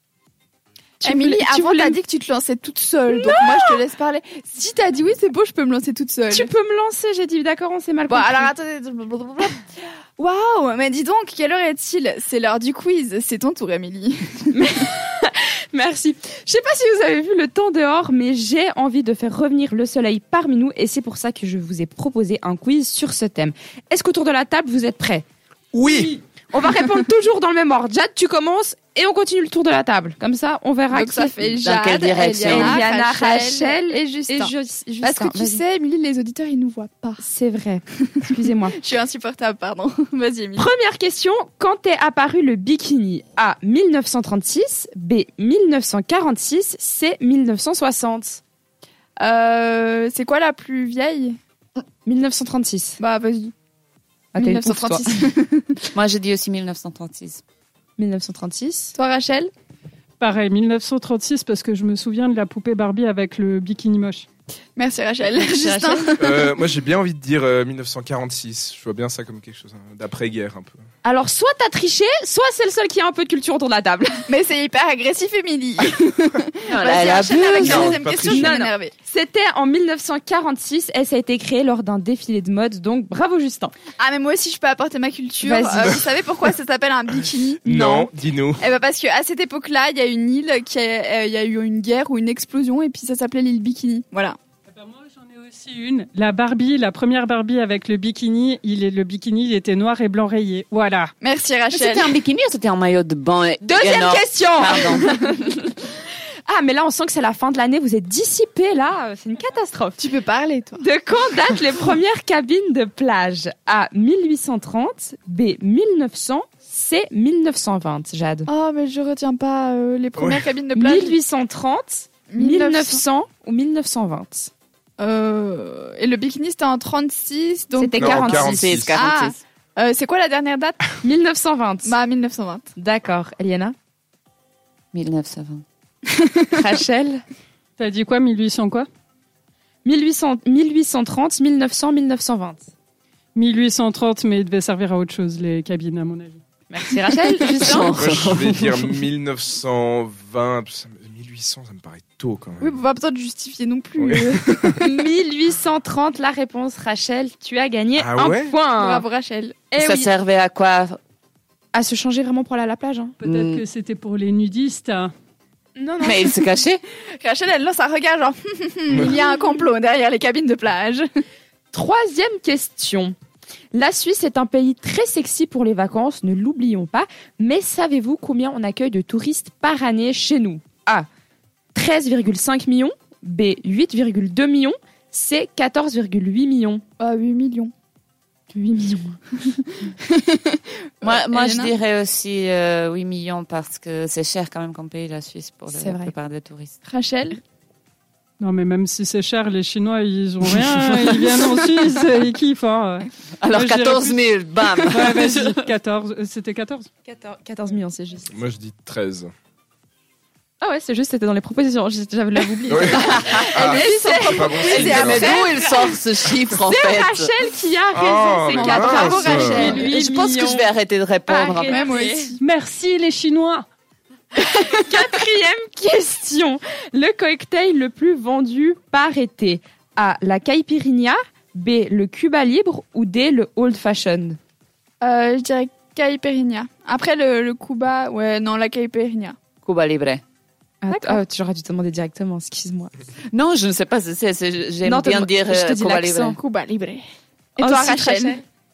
Tu Émilie, voulais- tu avant, voulais- t'as dit que tu te lançais toute seule. Donc, moi, je te laisse parler. Si t'as dit oui, c'est beau, je peux me lancer toute seule. Tu peux me lancer, j'ai dit d'accord, on s'est mal Bon, compris. alors attendez. Waouh, mais dis donc, quelle heure est-il C'est l'heure du quiz. C'est ton tour, Émilie. Merci. Je sais pas si vous avez vu le temps dehors, mais j'ai envie de faire revenir le soleil parmi nous et c'est pour ça que je vous ai proposé un quiz sur ce thème. Est-ce qu'autour de la table, vous êtes prêts Oui On va répondre toujours dans le même ordre. Jade, tu commences et on continue le tour de la table. Comme ça, on verra Donc, qui ça fait Dans quelle Jade, direction Eliana, Eliana, Rachel, Rachel et et Justin. je, Justin. Parce que tu Vas-y. sais, Émilie, les auditeurs, ils nous voient pas. C'est vrai. Excusez-moi. Je suis insupportable, pardon. Vas-y, Émilie. Première question, quand est apparu le bikini A 1936, B 1946, C 1960. Euh, c'est quoi la plus vieille 1936. Bah, vas-y. Ah, t'es ouf, toi. Moi, j'ai dit aussi 1936. 1936. Toi, Rachel Pareil, 1936, parce que je me souviens de la poupée Barbie avec le bikini moche. Merci, Rachel. Justin Euh, moi, j'ai bien envie de dire euh, 1946. Je vois bien ça comme quelque chose hein, d'après-guerre un peu. Alors, soit t'as triché, soit c'est le seul qui a un peu de culture autour de la table. Mais c'est hyper agressif, Émilie. Oh là, Vas-y, elle enchaîne avec la abuse. deuxième Non, question, Patricia. je vais Non, non. m'énerver. C'était en 1946 et ça a été créé lors d'un défilé de mode, donc bravo Justin. Ah, mais moi aussi, je peux apporter ma culture. Vas-y. Euh, vous savez pourquoi ça s'appelle un bikini Non, dis-nous. Eh ben parce que à cette époque-là, il y a une île qui a, euh, il y a eu une guerre ou une explosion et puis ça s'appelait l'île Bikini. Voilà. Eh ben, moi, j'en ai aussi une. La Barbie, la première Barbie avec le bikini, il est, le bikini il était noir et blanc rayé. Voilà. Merci Rachel. C'était en bikini ou c'était en maillot de bain et- Deuxième énorme question Pardon. Ah, mais là on sent que c'est la fin de l'année, vous êtes dissipés là, euh, c'est une catastrophe. Tu peux parler toi. De quand datent les premières cabines de plage A 1830, B 1900, C 1920, Jade. Oh mais je retiens pas euh, les premières cabines de plage. 1830, 1900. 1900 ou 1920. Euh, et le bikini c'était en 36 donc C'était Non, 46. 46. 46. euh, c'est quoi la dernière date 1920. Bah 1920. D'accord, Eliana. 1920. Rachel. T'as dit quoi, 1800 quoi 1800, 1830, 1900, 1920. 1830, mais il devait servir à autre chose, les cabines, à mon avis. Merci Rachel. Justin. Genre. Moi, je vais dire 1920. Ça me- 1800, ça me paraît tôt quand Oui, même. on va pas besoin de justifier non plus. Ouais. euh. 1830, la réponse Rachel. Tu as gagné Ah un ouais point. Bravo Rachel. Eh ça oui. servait à quoi À se changer vraiment pour aller à la plage. hein. Peut-être Mm. que c'était pour les nudistes. Non non. Mais il se cachait. Rachel elle lance un regard genre Hum, hum, hum, il y a un complot derrière les cabines de plage. Troisième question. La Suisse est un pays très sexy pour les vacances, ne l'oublions pas. Mais savez-vous combien on accueille de touristes par année chez nous A. 13,5 millions. B. 8,2 millions. C. 14,8 millions. Ah 8 millions. 8 millions. Moi, moi je Euh, Elena dirais aussi euh, 8 millions parce que c'est cher quand même comme pays, la Suisse, pour la C'est vrai. plupart des touristes. Rachel Non, mais même si c'est cher, les Chinois, ils ont rien. ils viennent en Suisse, et ils kiffent. hein. Alors Moi, je dirais 14 000, bam Ouais, vas-y, 14. euh, C'était 14 Oh, 14, 14 millions, c'est juste. Moi, je dis 13. Ah ouais, c'est juste, c'était dans les propositions. J'ai- J'avais l'avais oublié. Ouais. Ah, Elle est c'est pas bon signe, à alors. Mais d'où il sort ce chiffre en fait Rachel qui a Oh, raison, c'est mince. 4 Bravo, Rachel. Et Je pense que je vais arrêter de répondre. Arrête. Même Merci. oui. Merci, les Chinois Quatrième question. Le cocktail le plus vendu par été A. La caipirinha. B. Le Cuba libre. Ou D. Le old fashioned. Euh, je dirais Caipirinha. Après le, le Cuba, ouais, non, la Caipirinha. Cuba Libre. Att- Ah, tu aurais dû te demander directement, excuse-moi. Non, je ne sais pas ce que c'est. c'est- J'aime Non, t'as- bien dire je te euh, dis Cuba l'accent. Libre. Cuba Libre. Et Oh, toi, si, Rachel Rachel.